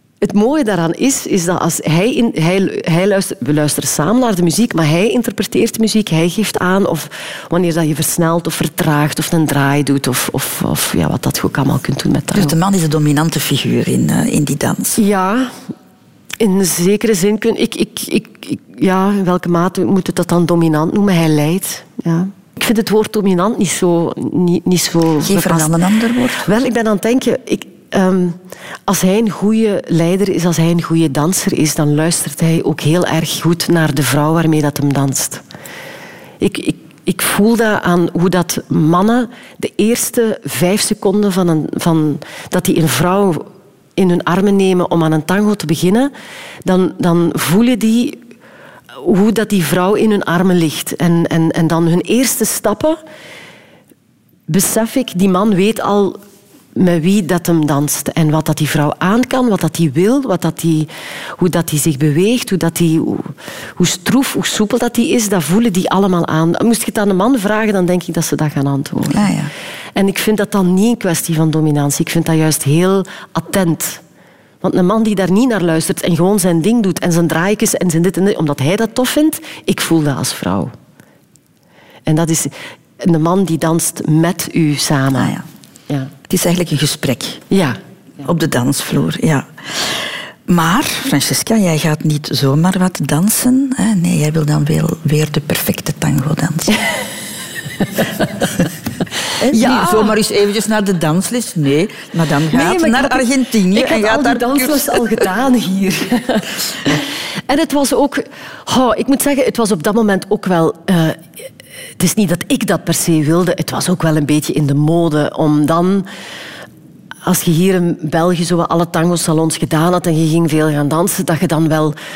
het mooie daaraan is, is dat als hij, in, hij, hij luistert, we luisteren samen naar de muziek, maar hij interpreteert de muziek, hij geeft aan of wanneer dat je versnelt of vertraagt of een draai doet of, of, of ja, wat dat je ook allemaal kunt doen met tango. Dus de man is de dominante figuur in, uh, in die dans? Ja, in zekere zin kun ik, ik, ik, ik, ja, in welke mate moet het dat dan dominant noemen? Hij leidt. Ja. Ik vind het woord dominant niet zo... Niet, niet zo Geef er dan een ander woord. Wel, ik ben aan het denken... Ik, Um, als hij een goede leider is, als hij een goede danser is, dan luistert hij ook heel erg goed naar de vrouw waarmee dat hem danst. Ik, ik, ik voel dat aan hoe dat mannen de eerste vijf seconden van, een, van dat die een vrouw in hun armen nemen om aan een tango te beginnen, dan, dan voelen die hoe dat die vrouw in hun armen ligt. En, en, en dan hun eerste stappen besef ik, die man weet al met wie dat hem danst. En wat dat die vrouw aan kan, wat dat die wil, wat dat die, hoe dat die zich beweegt, hoe, dat die, hoe, hoe stroef, hoe soepel dat die is, dat voelen die allemaal aan. Moest je het aan een man vragen, dan denk ik dat ze dat gaan antwoorden. Ah, ja. En ik vind dat dan niet een kwestie van dominantie. Ik vind dat juist heel attent. Want een man die daar niet naar luistert en gewoon zijn ding doet en zijn draaikjes en zijn dit en dit, omdat hij dat tof vindt, ik voel dat als vrouw. En dat is een man die danst met u samen. Ah, ja. Het is eigenlijk een gesprek. Ja. Op de dansvloer, ja. Maar, Francesca, jij gaat niet zomaar wat dansen. Hè? Nee, jij wil dan wel weer de perfecte tango dansen. ja. Niet zomaar eens eventjes naar de dansles. Nee, maar dan gaat nee, naar Argentinië. Ik heb al die dansles al gedaan hier. en het was ook... Oh, ik moet zeggen, het was op dat moment ook wel... Uh, het is niet dat ik dat per se wilde. Het was ook wel een beetje in de mode om dan als je hier in België zo alle tango-salons gedaan had en je ging veel gaan dansen, dat je dan wel